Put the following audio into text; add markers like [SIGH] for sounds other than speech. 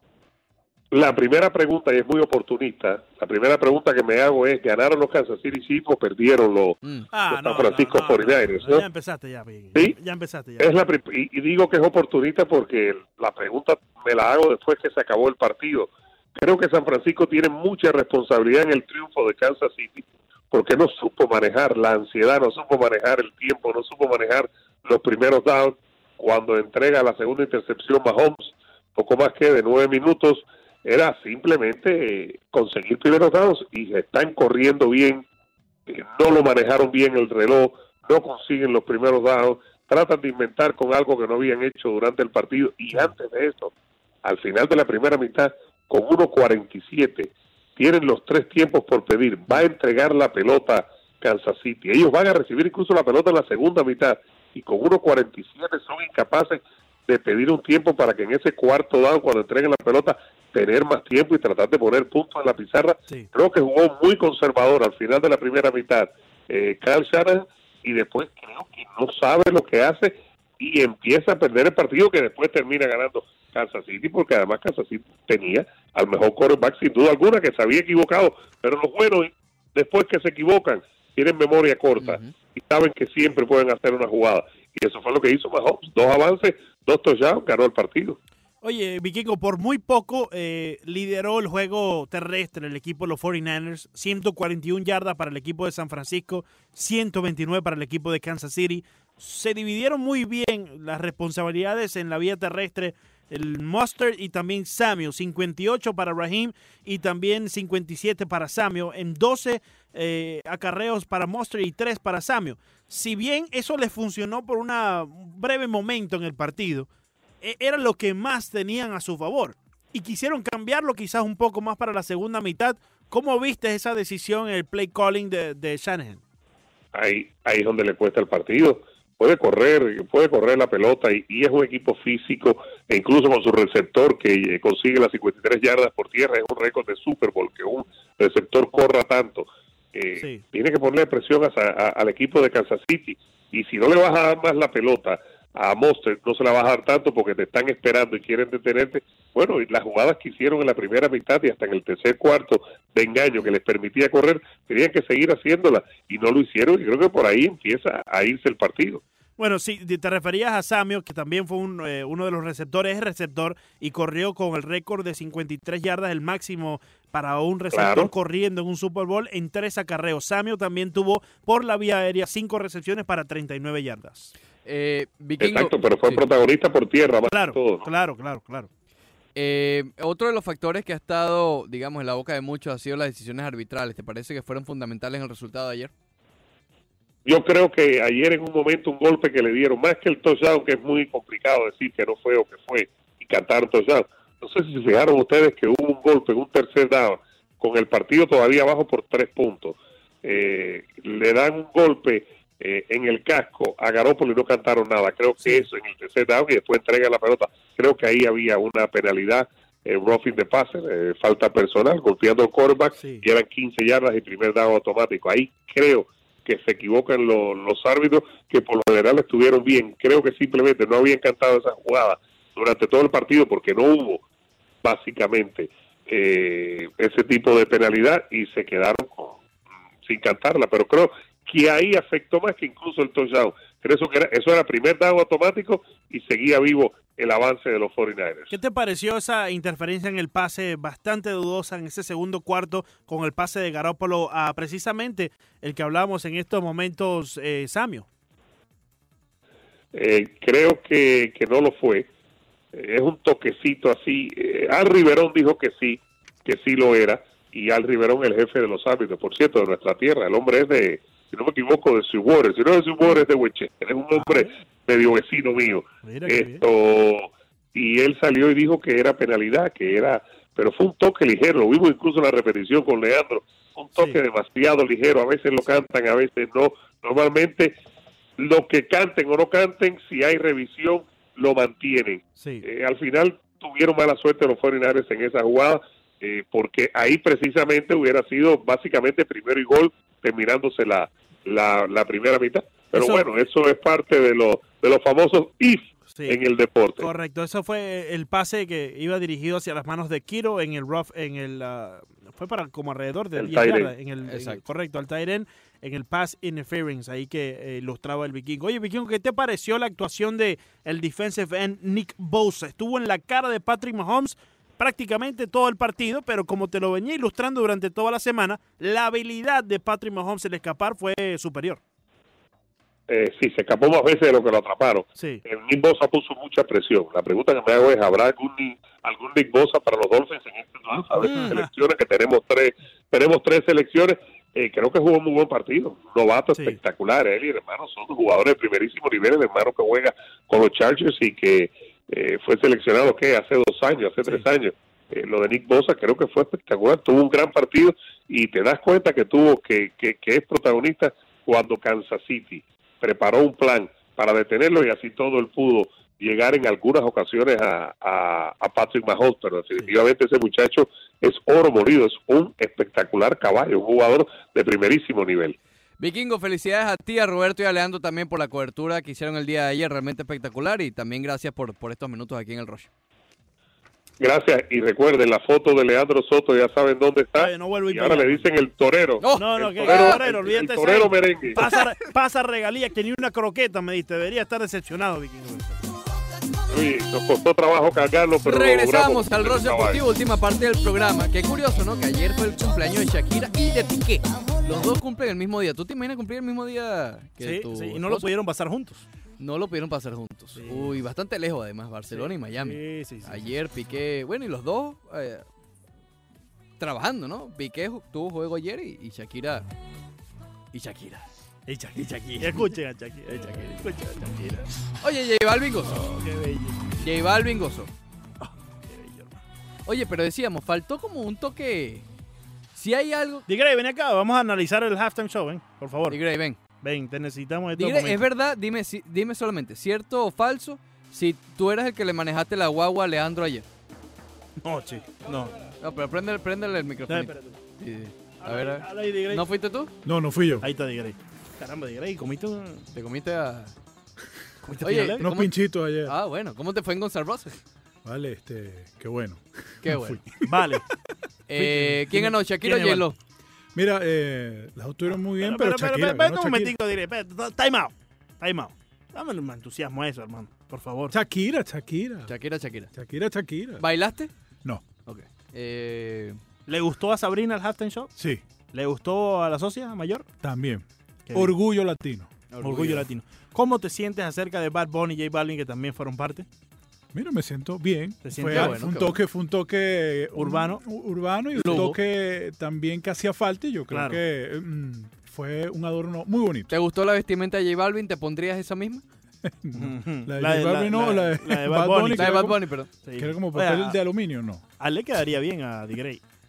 La primera pregunta, y es muy oportunista, la primera pregunta que me hago es, ¿ganaron los Kansas City Chiefs o perdieron los, Mm. Ah, San Francisco 49ers, ¿no? Ya empezaste ya, Vikingo. ¿Sí? ¿Eh? Ya empezaste ya. Es la pri- y, y digo que es oportunista porque la pregunta me la hago después que se acabó el partido. Creo que San Francisco tiene mucha responsabilidad en el triunfo de Kansas City porque no supo manejar la ansiedad, no supo manejar el tiempo, no supo manejar los primeros downs cuando entrega la segunda intercepción Mahomes, poco más que de nueve minutos, era simplemente eh, conseguir primeros downs y están corriendo bien, eh, no lo manejaron bien el reloj, no consiguen los primeros downs, tratan de inventar con algo que no habían hecho durante el partido y antes de eso, al final de la primera mitad, con 1.47, tienen los tres tiempos por pedir, va a entregar la pelota Kansas City, ellos van a recibir incluso la pelota en la segunda mitad y con 1.47 son incapaces de pedir un tiempo para que en ese cuarto down, cuando entreguen la pelota, tener más tiempo y tratar de poner puntos en la pizarra Sí. creo que jugó muy conservador al final de la primera mitad eh, Carl Shanahan y después creo que no sabe lo que hace y empieza a perder el partido que después termina ganando Kansas City porque además Kansas City tenía al mejor quarterback sin duda alguna que se había equivocado pero los buenos después que se equivocan tienen memoria corta Ujú. y saben que siempre pueden hacer una jugada y eso fue lo que hizo Mahomes dos avances dos touchdowns ganó el partido Oye, Vikingo, por muy poco eh, lideró el juego terrestre el equipo de los 49ers. 141 yardas para el equipo de San Francisco, 129 para el equipo de Kansas City. Se dividieron muy bien las responsabilidades en la vía terrestre. El Mustard y también Samuel, 58 para Raheem y también 57 para Samuel, en 12 eh, acarreos para Mustard y 3 para Samuel. Si bien eso les funcionó por una- un breve momento en el partido, e- era lo que más tenían a su favor. Y quisieron cambiarlo quizás un poco más para la segunda mitad. ¿Cómo viste esa decisión en el play calling de, de Shanahan? ahí, ahí es donde le cuesta el partido. Puede correr, puede correr la pelota y, y es un equipo físico, e incluso con su receptor que eh, consigue las 53 yardas por tierra, es un récord de Super Bowl que un receptor corra tanto. Eh, Sí. Tiene que ponerle presión a- a- al equipo de Kansas City y si no le vas a dar más la pelota a Monster, no se la vas a dar tanto porque te están esperando y quieren detenerte. Bueno, y las jugadas que hicieron en la primera mitad y hasta en el tercer cuarto de engaño que les permitía correr, tenían que seguir haciéndolas y no lo hicieron y creo que por ahí empieza a irse el partido. Bueno, sí, te referías a Samio, que también fue un, eh, uno de los receptores, es receptor, y corrió con el récord de 53 yardas, el máximo para un receptor claro. corriendo en un Super Bowl en tres acarreos. Samio también tuvo por la vía aérea cinco recepciones para 39 yardas. Eh, Exacto, pero fue sí. protagonista por tierra. Más claro, todo. claro, claro, claro. Eh, otro de los factores que ha estado, digamos, en la boca de muchos ha sido las decisiones arbitrales. ¿Te parece que fueron fundamentales en el resultado de ayer? Yo creo que ayer en un momento un golpe que le dieron, más que el touchdown, que es muy complicado decir que no fue o que fue, y cantar touchdown. No sé si se fijaron ustedes que hubo un golpe en un tercer down, con el partido todavía abajo por tres puntos. Eh, le dan un golpe eh, en el casco a Garópolo y no cantaron nada. Creo que eso en el tercer down y después entrega la pelota. Creo que ahí había una penalidad, eh, roughing de passer, eh, falta personal, golpeando el quarterback, sí. y eran 15 yardas y primer down automático. Ahí creo que se equivocan lo, los árbitros, que por lo general estuvieron bien. Creo que simplemente no habían cantado esa jugada durante todo el partido porque no hubo, básicamente, eh, ese tipo de penalidad y se quedaron con, sin cantarla. Pero creo que ahí afectó más que incluso el touchdown. Creo eso, que era, eso era primer down automático y seguía vivo el avance de los 49ers. ¿Qué te pareció esa interferencia en el pase bastante dudosa en ese segundo cuarto con el pase de Garópolo a precisamente el que hablábamos en estos momentos, eh, Samio? Eh, creo que, que, no lo fue. Eh, es un toquecito así. Eh, Al Riverón dijo que sí, que sí lo era. Y Al Riverón, el jefe de los árbitros, por cierto, de nuestra tierra. El hombre es de, si no me equivoco, de Sweetwater. Si no es de Sweetwater, es de Winchester. Es un hombre medio vecino mío. Mira Esto y él salió y dijo que era penalidad, que era, pero fue un toque ligero, lo vimos incluso en la repetición con Leandro, un toque sí. demasiado ligero, a veces lo cantan, a veces no. Normalmente los que canten o no canten, si hay revisión, lo mantienen. Sí. Eh, al final tuvieron mala suerte los foreigners en esa jugada, eh, porque ahí precisamente hubiera sido básicamente primero y gol, terminándose la, la, la primera mitad. Pero eso, bueno, eso es parte de, lo, de los famosos if sí, en el deporte. Correcto, eso fue el pase que iba dirigido hacia las manos de Kiro en el rough, en el uh, fue para como alrededor de 10 yardas, en el, en el, correcto, al Tyren en el pass interference, ahí que eh, ilustraba el vikingo. Oye, vikingo, ¿qué te pareció la actuación de el defensive end Nick Bosa? Estuvo en la cara de Patrick Mahomes prácticamente todo el partido, pero como te lo venía ilustrando durante toda la semana, la habilidad de Patrick Mahomes en escapar fue superior. Eh, sí, se escapó más veces de lo que lo atraparon. Sí. El Nick Bosa puso mucha presión. La pregunta que me hago es, ¿habrá algún, algún Nick Bosa para los Dolphins en este draft? A veces uh -huh. selecciones, que tenemos tres, tenemos tres selecciones. Eh, creo que jugó un muy buen partido. Novato sí. espectacular. Él y el hermano son jugadores de primerísimo nivel. El hermano que juega con los Chargers y que eh, fue seleccionado, ¿qué? Hace dos años, hace sí. tres años. Eh, lo de Nick Bosa creo que fue espectacular. Tuvo un gran partido y te das cuenta que tuvo que, que, que es protagonista cuando Kansas City preparó un plan para detenerlo y así todo él pudo llegar en algunas ocasiones a, a, a Patrick Mahomes, pero definitivamente ese muchacho es oro molido, es un espectacular caballo, un jugador de primerísimo nivel. Vikingo, felicidades a ti, a Roberto y a Leandro también por la cobertura que hicieron el día de ayer, realmente espectacular y también gracias por, por estos minutos aquí en el Roche. Gracias. Y recuerden, la foto de Leandro Soto, ya saben dónde está. Oye, no vuelvo y ahora le dicen el torero. No, no, no Oh, el torero, el torero, olvídate. El, el torero ese. merengue. Pasa, pasa regalías que ni una croqueta me diste. Debería estar decepcionado, Vicky. Oye, nos costó trabajo cargarlo, pero Regresamos al Roche Deportivo, última parte del programa. Qué curioso, ¿no? Que ayer fue el cumpleaños de Shakira y de Piqué. Los dos cumplen el mismo día. ¿Tú te imaginas cumplir el mismo día que sí, tú? Sí, y no lo pudieron pasar juntos. No lo pudieron pasar juntos. Sí. Uy, bastante lejos además, Barcelona sí, y Miami. Sí, ayer Piqué, bueno, y los dos eh, trabajando, ¿no? Piqué tuvo juego ayer y, y, Shakira. Y Shakira. Y Shakira. Y Shakira. Escuchen a Shakira. Shakira. Escuchen a Shakira. Oye, J Balvin gozó. Oh, qué bello. J Balvin gozó. Oh, qué bello, hermano. Oye, pero decíamos, faltó como un toque. Si hay algo. Digray, ven acá, vamos a analizar el halftime show, ven, por favor. Digray, ven. Ven, te necesitamos esto. es verdad, dime, si, dime solamente, ¿cierto o falso si tú eras el que le manejaste la guagua a Leandro ayer? No, chico, no. No, pero préndele, préndele el micrófono. Sí, a, a ver, a ver. ¿No fuiste tú? No, no fui yo. Ahí está Digrey. Caramba, Digrey, comiste un... Te [LAUGHS] comiste a... Fuiste Oye, finalero. ¿cómo- Unos pinchitos ayer. [LAUGHS] Ah, bueno. ¿Cómo te fue en Gonzalo Roses? Vale, este, qué bueno. Qué No bueno. fui. Vale. Eh, ¿Quién ganó? ¿Shakira o ¿Quién ganó? Yelo? Mira, eh, las dos estuvieron muy bien, pero, pero, pero, Shakira, pero, pero, ganó un Shakira. momentico, diré. espera, Time out. Time out. Dame un entusiasmo a eso, hermano. Por favor. Shakira, Shakira. Shakira, Shakira. Shakira, Shakira. ¿Bailaste? No, Ok. Eh, ¿Le gustó a Sabrina el halftime show? sí, ¿Le gustó a la socia mayor? también. Qué bien. Orgullo latino. Orgullo, latino. ¿Cómo te sientes acerca de Bad Bunny y J Balvin que también fueron parte? Mira, me siento bien. Te Fue, sientes Qué a- bueno, fue un qué bueno. toque, fue un toque eh, un- Urbano. u- urbano y un Lujo. toque también que hacía falta y yo creo Claro. que eh, mm, fue un adorno muy bonito. ¿Te gustó la vestimenta de J Balvin? ¿Te pondrías esa misma? La de J Balvin no, la de la de Bad Bad Bunny. La Bunny. de creo Bad como- Bunny, perdón. Sí. Que era como Oye, papel a- de ¿Eh? aluminio, no. A él le quedaría bien a The Grey.